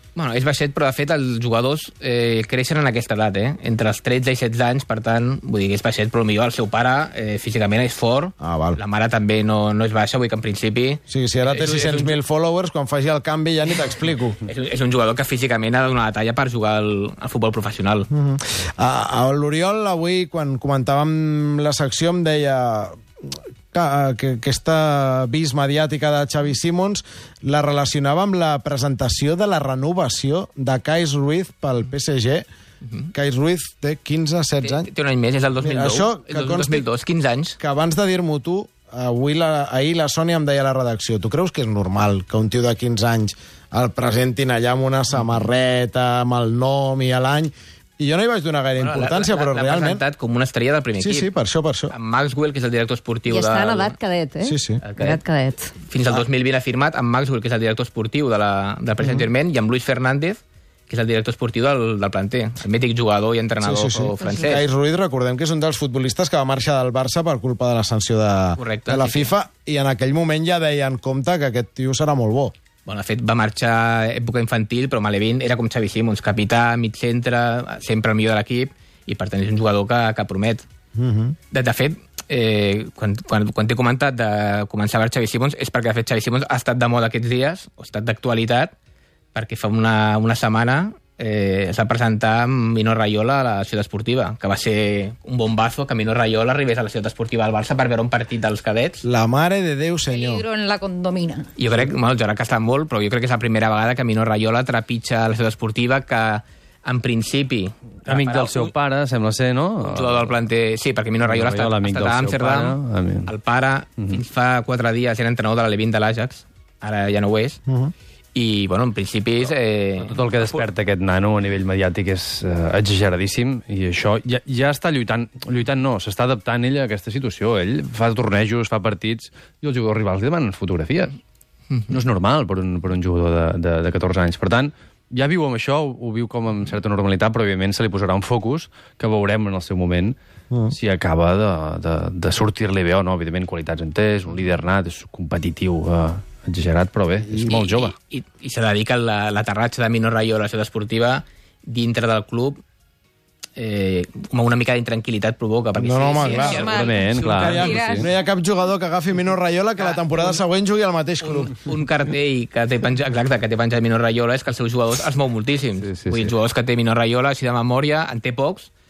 Bueno, és baixet, però de fet els jugadors eh, creixen en aquesta edat, eh? Entre els 13 i 16 anys, per tant, vull dir que és baixet, però millor el seu pare eh, físicament és fort, Ah, val. la mare també no, no és baixa, vull dir que en principi... O sigui, si ara té És- és un- 600.000 followers, quan faci el canvi ja ni t'explico. És un, és un jugador que físicament ha de donar la talla per jugar al, al futbol professional. Mm Mm-hmm. -hmm. A, a l'Oriol, avui, quan comentàvem la secció, em deia que, que aquesta vis mediàtica de Xavi Simons la relacionava amb la presentació de la renovació de Kais Ruiz pel PSG. Kais Ruiz té 15-16 Té, anys. té un any més, és el 2002. Mira, això que és el consti- 2002, 15 anys. Que abans de dir-m'ho tu, avui la, ahir la Sònia em deia a la redacció, tu creus que és normal que un tio de 15 anys el presentin allà amb una samarreta, amb el nom i l'any... I jo no hi vaig donar gaire importància, L'ha- l'ha- però l'ha realment... presentat com una estrella del primer Sí, equip. sí, per això, per això. Amb Maxwell, que és el director esportiu I està del... en edat cadet, eh? Sí, sí. El cadet. Edat cadet. fins al 2020 ha firmat amb Maxwell, que és el director esportiu de la, del Mhm. Paris Saint-Germain, i amb Luis Fernández, que és el director esportiu del, del planter, el mític jugador i entrenador Sí, sí, sí. francès. Cais Ruiz, recordem que és un dels futbolistes que va marxar del Barça per culpa de la sanció de, Correcte, de la sí, sí. FIFA, i en aquell moment ja deien, compte, que aquest tio serà molt bo. Bueno, de fet, va marxar a època infantil, però Malevin era com Xavi Simons, capità, mig centre, sempre el millor de l'equip, i per tant és un jugador que, que promet. Mm -hmm. De, de fet, eh, quan, quan, quan t'he comentat de començar a veure Xavi Simons és perquè, de fet, Xavi Simons ha estat de moda aquests dies, o ha estat d'actualitat, perquè fa una, una setmana eh, es va presentar amb Mino Raiola a la ciutat esportiva, que va ser un bombazo que Mino Raiola arribés a la ciutat esportiva del Barça per veure un partit dels cadets La mare de Déu, senyor. Peligro en la condomina. jo crec, bueno, el Gerard està molt, però jo crec que és la primera vegada que Mino Raiola trepitja la ciutat esportiva que, en principi... Amic del seu pare, sembla ser, no? Ah, Un jugador del planter... Sí, perquè Mino Raiola ha estat, Raiola, ha amic estat del a seu Amsterdam, pare, amic. Mhm. el pare, fins fa quatre dies era entrenador de la Levin de l'Àgex, ara ja no ho és, Mhm. i, bueno, en principi és... Eh, Tot el que desperta aquest nano a nivell mediàtic és eh, exageradíssim i això ja, ja està lluitant, lluitant no, s'està adaptant ell a aquesta situació. Ell fa tornejos, fa partits i els jugadors rivals li demanen fotografies. No és normal per un, per un jugador de, de, de 14 anys. Per tant, ja viu amb això, ho, ho viu com amb certa normalitat, però òbviament se li posarà un focus que veurem en el seu moment si acaba de, de, de sortir-li bé o no. Evidentment, qualitats en té, és un líder nat, és competitiu, eh, exagerat, però bé, és molt jove. I, i, i se dedica la- l'aterratge de Mino Raiola a la ciutat esportiva dintre del club eh, com una mica d'intranquil·litat provoca. Perquè No, si- no, home, si- clar, si el- Segurament, si un clar. tallà- No hi ha- no hi ha cap jugador que agafi Mino Raiola que la temporada següent jugui al mateix club. un cartell que té penjat, exacte, que té penjat Mino Raiola és que els seus jugadors els mou moltíssim. Sí, Sí, sí, sí, Vull dir, sí. els jugadors que té Mino Raiola, així de memòria, en té pocs,